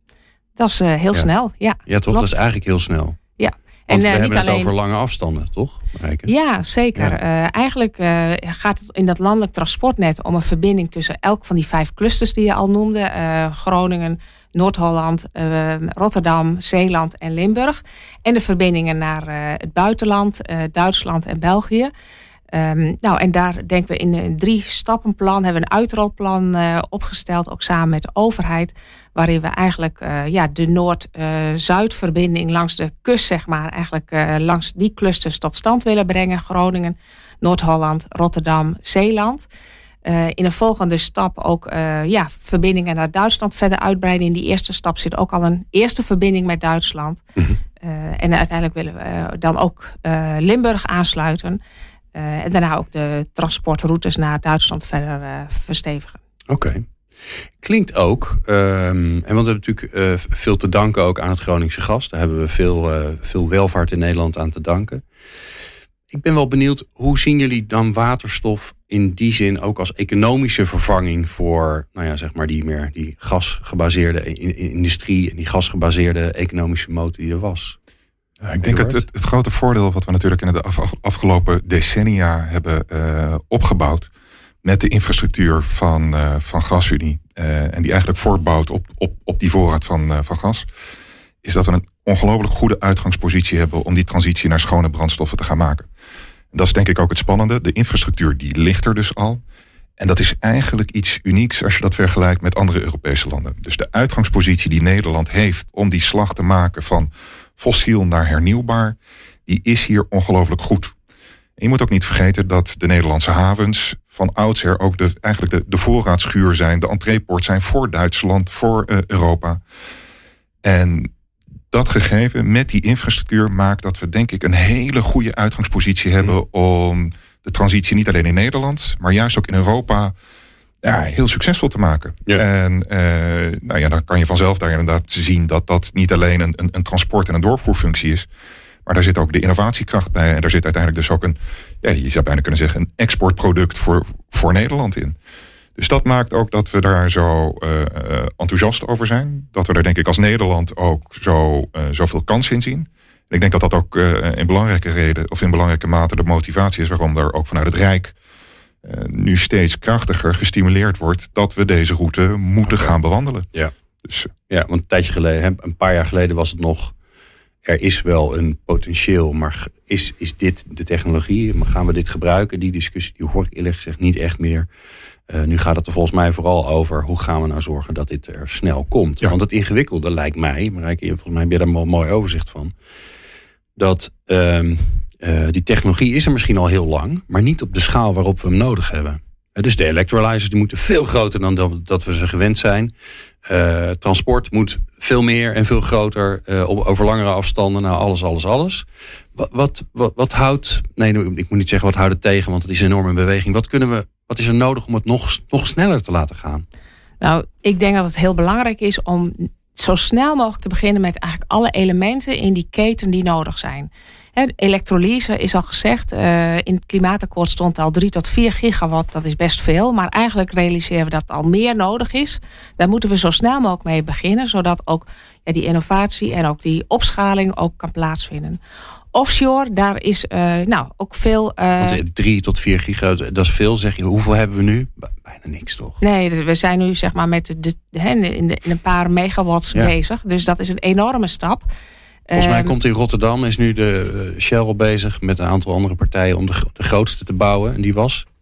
Dat is eh, heel Ja. snel, ja. Ja, toch? Klopt. Dat is eigenlijk heel snel. Ja. Want En, we eh, hebben niet het alleen- over lange afstanden, toch? Ja, zeker. Ja. Eh, eigenlijk gaat het in dat landelijk transportnet om een verbinding tussen elk van die vijf clusters die je al noemde: Groningen, Noord-Holland, eh, Rotterdam, Zeeland en Limburg. En de verbindingen naar eh, het buitenland, eh, Duitsland en België. Ehm, nou, en daar denken we in een drie stappenplan, hebben we een uitrolplan eh, opgesteld, ook samen met de overheid, waarin we eigenlijk eh, ja, de Noord-Zuid-verbinding langs de kust, zeg maar, eigenlijk eh, langs die clusters tot stand willen brengen. Groningen, Noord-Holland, Rotterdam, Zeeland. In een volgende stap ook ja, verbindingen naar Duitsland verder uitbreiden. In die eerste stap zit ook al een eerste verbinding met Duitsland. Mhm. En uiteindelijk willen we dan ook Limburg aansluiten. Eh, en daarna ook de transportroutes naar Duitsland verder eh, verstevigen. Oké. Klinkt ook, ehm, en want we hebben natuurlijk eh, veel te danken ook aan het Groningse gas. Daar hebben we veel, veel welvaart in Nederland aan te danken. Ik ben wel benieuwd, hoe zien jullie dan waterstof in die zin ook als economische vervanging voor, nou ja, zeg maar die meer die gasgebaseerde in- in- industrie en die gasgebaseerde economische motor die er was? Ja, ik denk het, het, het grote voordeel wat we natuurlijk in de af- afgelopen decennia hebben eh, opgebouwd, met de infrastructuur van, uh, van GasUnie. Uh, en die eigenlijk voortbouwt op, op, op die voorraad van, van gas. Is dat we een ongelooflijk goede uitgangspositie hebben om die transitie naar schone brandstoffen te gaan maken. En dat is denk ik ook het spannende. De infrastructuur die ligt er dus al. En dat is eigenlijk iets unieks als je dat vergelijkt met andere Europese landen. Dus de uitgangspositie die Nederland heeft om die slag te maken van fossiel naar hernieuwbaar, die is hier ongelooflijk goed. En je moet ook niet vergeten dat de Nederlandse havens van oudsher ook de, eigenlijk de, de voorraadschuur zijn, de entreeport zijn voor Duitsland, voor uh, Europa. En dat gegeven met die infrastructuur maakt dat we denk ik een hele goede uitgangspositie hebben mm. om de transitie niet alleen in Nederland, maar juist ook in Europa ja, heel succesvol te maken. Ja. En uh, nou ja, dan kan je vanzelf daar inderdaad zien dat dat niet alleen een, een, een transport- en een doorvoerfunctie is. Maar daar zit ook de innovatiekracht bij. En daar zit uiteindelijk dus ook een, ja, je zou bijna kunnen zeggen, een exportproduct voor, voor Nederland in. Dus dat maakt ook dat we daar zo uh, enthousiast over zijn. Dat we er denk ik als Nederland ook zo, uh, zoveel kans in zien. En ik denk dat dat ook in belangrijke reden of in belangrijke mate de motivatie is waarom er ook vanuit het Rijk nu steeds krachtiger gestimuleerd wordt dat we deze route moeten gaan bewandelen. Ja. Dus, ja, want een tijdje geleden, een paar jaar geleden was het nog er is wel een potentieel, maar is, is dit de technologie? Gaan we dit gebruiken? Die discussie die hoor ik eerlijk gezegd niet echt meer. Uh, nu gaat het er volgens mij vooral over hoe gaan we nou zorgen dat dit er snel komt. Ja. Want het ingewikkelde lijkt mij, maar volgens mij heb je daar een mooi overzicht van. Dat uh, uh, die technologie is er misschien al heel lang, maar niet op de schaal waarop we hem nodig hebben. Dus de electrolyzers die moeten veel groter dan dat we ze gewend zijn. Uh, transport moet veel meer en veel groter uh, over langere afstanden. Nou, alles, alles, alles. Wat, wat, wat, houdt. Nee, ik moet niet zeggen wat houdt het tegen, want het is enorm in beweging. Wat, kunnen we, wat is er nodig om het nog, nog sneller te laten gaan? Nou, ik denk dat het heel belangrijk is om zo snel mogelijk te beginnen met eigenlijk alle elementen in die keten die nodig zijn. Elektrolyse is al gezegd. Uh, in het klimaatakkoord stond al 3 tot 4 gigawatt. Dat is best veel. Maar eigenlijk realiseren we dat al meer nodig is. Daar moeten we zo snel mogelijk mee beginnen. Zodat ook ja, die innovatie en ook die opschaling ook kan plaatsvinden. Offshore, daar is uh, nou, ook veel... Uh, Want 3 tot 4 gigawatt, dat is veel zeg je. Hoeveel hebben we nu? Bijna niks toch? Nee, we zijn nu zeg maar met de, de, in, de, in een paar megawatts ja. bezig. Dus dat is een enorme stap. Volgens mij ehm, komt in Rotterdam, is nu de Shell bezig met een aantal andere partijen om de, de grootste te bouwen. En die was